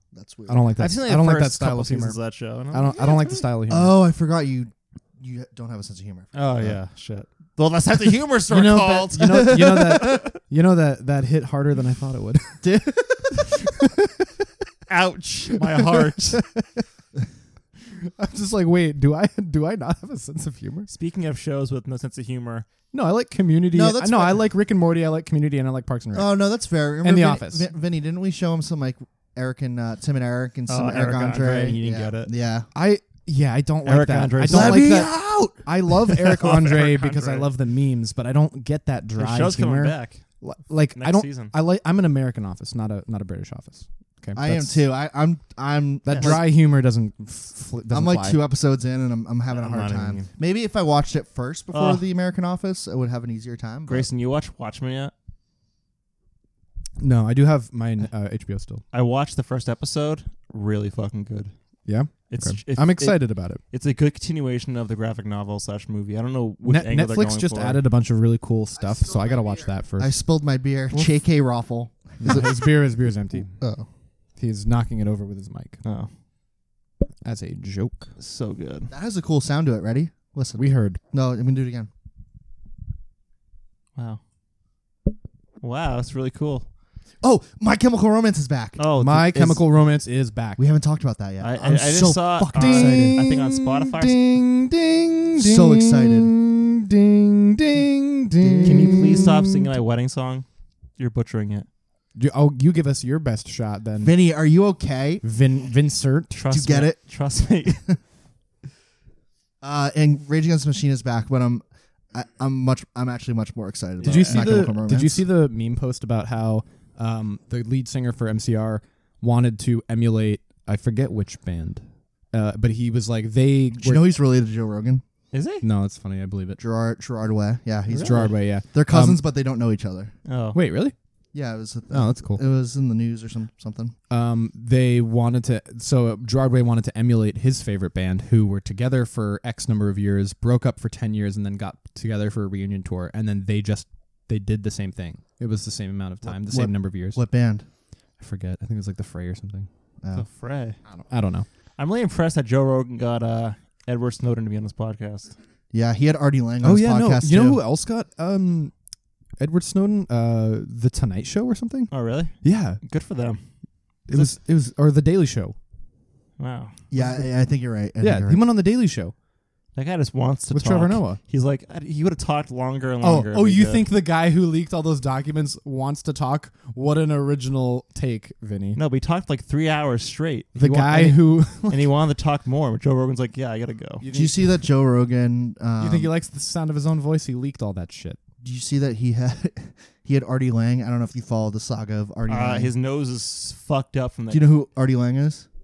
That's weird. I don't like that. I've seen like I don't the like that first style couple of humor. seasons of that show. and I'm I don't. I don't like the style of humor. Oh, I forgot you. You don't have a sense of humor. Oh yeah, shit. Well, that's how the humor store you know, called. that, you know, you know that, you know that that hit harder than I thought it would. Ouch, my heart. I'm just like, wait, do I do I not have a sense of humor? Speaking of shows with no sense of humor, No, I like Community. No, that's no, fair. I like Rick and Morty. I like Community, and I like Parks and Rec. Oh no, that's fair. Remember And The Vin- Office. Vin- Vinny, didn't we show him some like Eric and uh, Tim and Eric and some Oh, Eric Eric Andre? Andre, you didn't yeah. get it. Yeah, I yeah, I don't like Eric that. Andre I don't Let like that. out. I love Eric I love Andre Eric because I Andre. love the memes, but I don't get that the dry show's humor. coming back. L- Like I Next don't. season. I like. I'm an American office, not a not a British office. Okay, I am that's- too. I, I'm I'm That like, dry humor doesn't. f- Fl- doesn't I'm like fly. two episodes in, and I'm, I'm having a I'm hard not even time. you. Maybe if I watched it first before Ugh. The American Office, I would have an easier time. but- Grayson, you watch Watchmen yet? No, I do have mine uh, HBO still. I watched the first episode. Really fucking good. Yeah, It's, Okay. it's I'm it- excited about it. it's a good continuation of the graphic novel slash movie. I don't know which Net- angle they're Netflix going just for. added a bunch of really cool stuff, so I gotta watch that first. I spilled my beer. J.K. Roffle. His- his beer, his beer's empty. Oh, He's knocking it over with his mic. Oh, That's a joke. so good. that has a cool sound to it. Ready? Listen. We heard. Oh, No, I'm gonna do it again. Wow. Wow, that's really cool. Oh, My Chemical Romance is back. Oh, My th- is- Chemical Romance is back. We haven't talked about that yet. I, I, am I so just saw it fucking on- excited. I think on Spotify. Ding, ding, ding. So excited. Ding, ding, ding. Can you please stop singing my wedding song? You're butchering it. You, oh, you give us your best shot then. Vinny, are you okay? Vin, Vincent. Trust get me. it? Trust me. Uh, and Rage Against the Machine is back, but I'm, I, I'm much, I'm actually much more excited. Did about you it. see My Chemical the? Did you Romance. see the meme post about how um, the lead singer for MCR wanted to emulate? I forget which band, uh, but he was like they. Did you were- know he's related to Joe Rogan? Is it? no, it's funny. I believe it. Gerard Gerard Way. Yeah, he's It's Gerard Way. Yeah. They're cousins, but they don't know each other. Oh. Wait, really? Yeah, it was it Um, Oh, that's cool. was in the news or some something. um, they wanted to so Gerard Way wanted to emulate his favorite band who were together for X number of years, broke up for 10 years and then got together for a reunion tour and then they just they did the same thing. It was the same amount of time, the what- same number of years. What band? Uh, I forget. I think it was like the Fray or something. The fray. I don't I don't know. I'm really impressed that Joe Rogan got uh, Edward Snowden to be on this podcast. Yeah, he had Artie Lang on his podcast Oh, You know too. who else got um Edward Snowden uh the Tonight Show or something? Oh, really? Yeah. Good for them. It was it was or the Daily Show. Wow. yeah, I, I think you're right. I think yeah, you're he right. went on the Daily Show That guy just wants to with talk. Trevor Noah. He's like, "I- he would have talked longer and Oh, longer. oh if he you could." think the guy who leaked all those documents wants to talk? What an original take, Vinny. No, but he talked like three hours straight. the He wa- guy and he- who and he wanted to talk more. But Joe Rogan's like, yeah, I gotta go. you Did you think, see that Joe Rogan? Um, you think he likes the sound of his own voice? He leaked all that shit. Did you see that he had he had Artie Lang? I don't know if you follow the saga of Artie Uh, Lang. his nose is fucked up from that. Do you know who Artie Lang is?